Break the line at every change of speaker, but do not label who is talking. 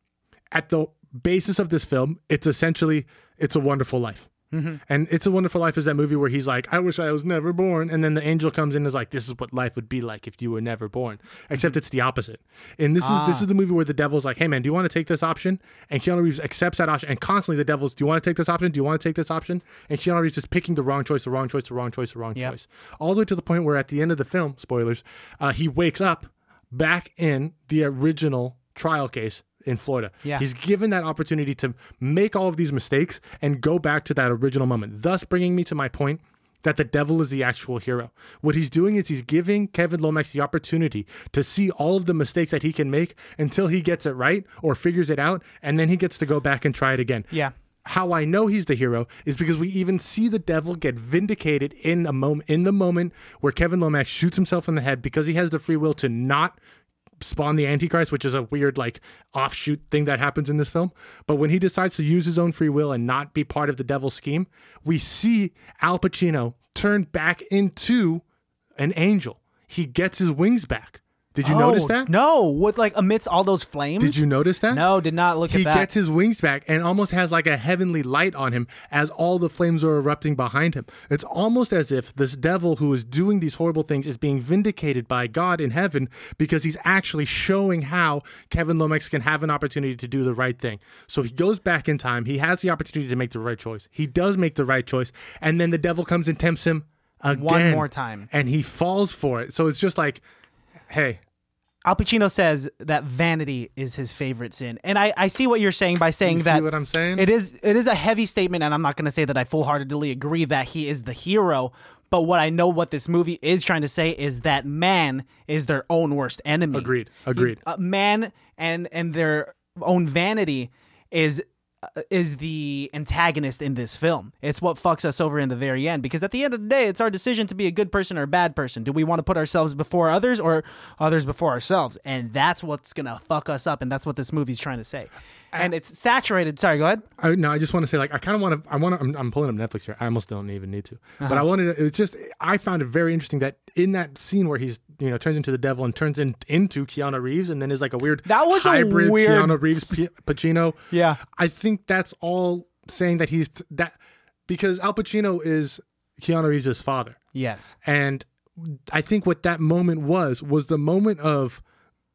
at the basis of this film, it's essentially it's a wonderful life. Mm-hmm. And It's a Wonderful Life is that movie where he's like, I wish I was never born. And then the angel comes in and is like, this is what life would be like if you were never born. Except mm-hmm. it's the opposite. And this is this is ah. the movie where the devil's like, hey man, do you want to take this option? And Keanu Reeves accepts that option. And constantly the devil's, do you want to take this option? Do you want to take this option? And Keanu Reeves is picking the wrong choice, the wrong choice, the wrong choice, the wrong
Yep.
choice. All the way to the point where at the end of the film, spoilers, uh, he wakes up back in the original trial case in Florida.
Yeah.
He's given that opportunity to make all of these mistakes and go back to that original moment, thus bringing me to my point that the devil is the actual hero. What he's doing is he's giving Kevin Lomax the opportunity to see all of the mistakes that he can make until he gets it right or figures it out, and then he gets to go back and try it again.
Yeah.
How I know he's the hero is because we even see the devil get vindicated in a moment in the moment where Kevin Lomax shoots himself in the head because he has the free will to not spawn the antichrist which is a weird like offshoot thing that happens in this film. But when he decides to use his own free will and not be part of the devil's scheme we see al pacino turn back into an angel. He gets his wings back did you notice
Oh,
that
No, with like amidst all those flames.
did you notice that
No, did not look
he
at that.
He gets his wings back and almost has like a heavenly light on him as all the flames are erupting behind him. It's almost as if this devil who is doing these horrible things is being vindicated by God in heaven because he's actually showing how Kevin Lomax can have an opportunity to do the right thing. So he goes back in time. He has the opportunity to make the right choice. He does make the right choice. And then the devil comes and tempts him again.
One more time.
And he falls for it. So it's just like, hey,
Al Pacino says that vanity is his favorite sin, and I, I see what you're saying by saying
You
that
see what I'm saying?
it is it is a heavy statement, and I'm not going to say that I full heartedly agree that he is the hero. But what I know what this movie is trying to say is that man is their own worst enemy.
Agreed. Agreed.
Uh, man and and their own vanity is is the antagonist in this film. It's what fucks us over in the very end because at the end of the day, it's our decision to be a good person or a bad person. Do we want to put ourselves before others or others before ourselves? And that's what's gonna fuck us up, and that's what this movie's trying to say. And it's saturated. Sorry, go ahead.
I, no, I just want to say, like, I kind of want to. I want to. I'm, I'm pulling up Netflix here. I almost don't even need to,
Uh-huh.
but I wanted. To, it's just. I found it very interesting that in that scene where he's, you know, turns into the devil and turns in, into Keanu Reeves, and then is like a weird
That was a
hybrid
weird-
Keanu Reeves P- Pacino.
Yeah.
I think that's all saying that he's that because Al Pacino is Keanu Reeves' father,
Yes.
and I think what that moment was was the moment of